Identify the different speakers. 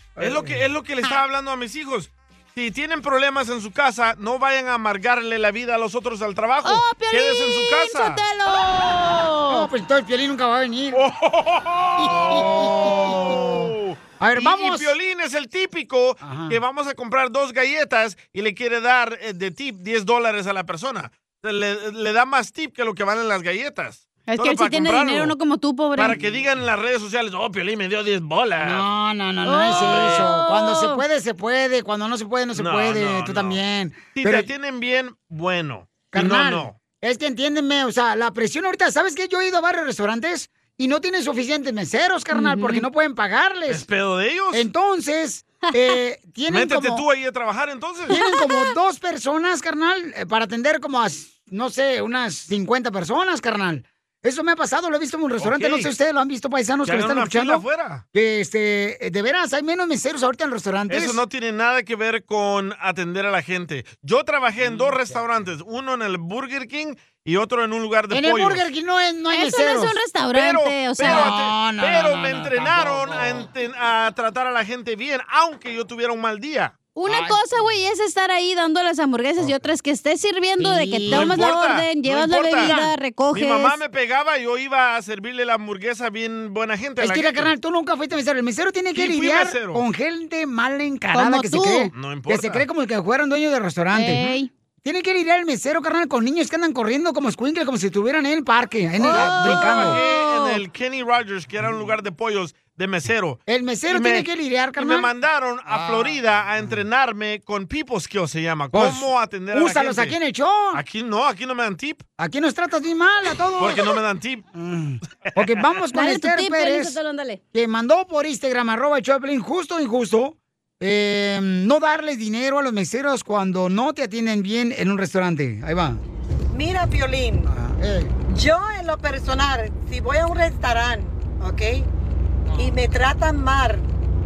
Speaker 1: Es lo que es lo que
Speaker 2: Ah.
Speaker 1: le estaba hablando a mis hijos. Si tienen problemas en su casa, no vayan a amargarle la vida a los otros al trabajo.
Speaker 3: ¡Oh, Piolín,
Speaker 1: Quédense en su casa.
Speaker 3: Sotelo!
Speaker 4: No, pues entonces Piolín nunca va a venir. A ver,
Speaker 1: Oh. Y-
Speaker 4: vamos.
Speaker 1: Y Piolín es el típico que vamos a comprar dos galletas y le quiere dar eh, de tip 10 dólares a la persona. Le, le da más tip que lo que valen las galletas.
Speaker 2: Es
Speaker 1: Solo
Speaker 2: que él sí
Speaker 1: para
Speaker 2: tiene
Speaker 1: comprarlo.
Speaker 2: dinero, no como tú, pobre.
Speaker 1: Para que digan en las redes sociales, oh, Piolín me dio 10 bolas.
Speaker 4: No, no, no, no es eso. Cuando se puede, se puede. Cuando no se puede, no se
Speaker 1: Oh. No,
Speaker 4: puede.
Speaker 1: no,
Speaker 4: Tú
Speaker 1: no.
Speaker 4: también.
Speaker 1: Si
Speaker 4: Pero-
Speaker 1: te tienen bien, bueno. Si
Speaker 4: Carnal,
Speaker 1: no, no.
Speaker 4: Es que entiéndeme, o sea, la presión ahorita, ¿sabes qué? Yo he ido a varios restaurantes y no tienen suficientes meseros, carnal, porque no pueden pagarles.
Speaker 1: ¿Es pedo de ellos?
Speaker 4: Entonces, eh, tienen
Speaker 1: Métete
Speaker 4: como...
Speaker 1: tú ahí a trabajar entonces.
Speaker 4: Tienen como dos personas, carnal, eh, para atender como a, no sé, unas 50 personas, carnal. Eso me ha pasado, lo he visto en un restaurante,
Speaker 1: Ok.
Speaker 4: no sé ustedes lo han visto, paisanos
Speaker 1: Que
Speaker 4: que me
Speaker 1: hagan
Speaker 4: están
Speaker 1: una
Speaker 4: escuchando.
Speaker 1: fila afuera.
Speaker 4: Que, este, eh, de veras, hay menos meseros ahorita en los restaurantes.
Speaker 1: Eso no tiene nada que ver con atender a la gente. Yo trabajé en dos restaurantes, uno en el Burger King y otro en un lugar de
Speaker 4: En el
Speaker 1: pollo.
Speaker 4: Burger King no, es, no hay
Speaker 2: Eso no es
Speaker 4: meseros.
Speaker 2: un restaurante,
Speaker 1: pero,
Speaker 2: o sea-
Speaker 1: pero-
Speaker 2: No, no,
Speaker 1: pero
Speaker 2: no, no,
Speaker 1: me
Speaker 2: no,
Speaker 1: entrenaron a, enten- a tratar a la gente bien, aunque yo tuviera un mal día.
Speaker 2: Una cosa, güey, es estar ahí dando las hamburguesas y otra es que estés sirviendo de que
Speaker 1: Sí.
Speaker 2: tomas
Speaker 1: No
Speaker 2: la
Speaker 1: importa,
Speaker 2: orden,
Speaker 1: no
Speaker 2: llevas la
Speaker 1: importa.
Speaker 2: bebida, recoges.
Speaker 1: Mi mamá me pegaba y yo iba a servirle la hamburguesa bien buena gente. a
Speaker 4: Es
Speaker 1: la
Speaker 4: que, mira,
Speaker 1: gente.
Speaker 4: carnal, tú nunca fuiste mesero. El mesero tiene que
Speaker 1: Sí, fui
Speaker 4: lidiar
Speaker 1: mesero.
Speaker 4: con gente mal encarada
Speaker 1: Como
Speaker 4: que
Speaker 1: tú.
Speaker 4: se cree.
Speaker 1: No
Speaker 4: que
Speaker 1: importa.
Speaker 4: se cree como el que fueran dueño de restaurante.
Speaker 1: Ey.
Speaker 4: Tiene que lidiar el mesero, carnal, con niños que andan corriendo como escuincles, como si estuvieran en el parque, en el
Speaker 1: Yo
Speaker 4: brincando.
Speaker 1: trabajé Oh. en el Kenny Rogers, que era un lugar de pollos, de mesero.
Speaker 4: El mesero
Speaker 1: Y
Speaker 4: tiene que lidiar,
Speaker 1: Y
Speaker 4: carnal. Ah.
Speaker 1: me mandaron a Florida a entrenarme con people skills, se llama.
Speaker 4: Pues,
Speaker 1: ¿Cómo atender a la gente?
Speaker 4: úsalos aquí en el show.
Speaker 1: Aquí no, aquí no me dan tip.
Speaker 4: Aquí nos tratas bien mal a todos. Mm.
Speaker 1: Porque no me dan tip.
Speaker 4: Ok, vamos con
Speaker 2: Dale tu
Speaker 4: Esther
Speaker 2: tip, Piolín
Speaker 4: Pérez,
Speaker 2: Sotelo, ándale.
Speaker 4: que mandó por Instagram, arroba el show de Piolín, justo o injusto, eh, no darles dinero a los meseros cuando no te atienden bien en un restaurante. Ahí va.
Speaker 5: Mira, Piolín, yo en lo personal, si voy a un restaurante, ¿ok? Y me tratan mal,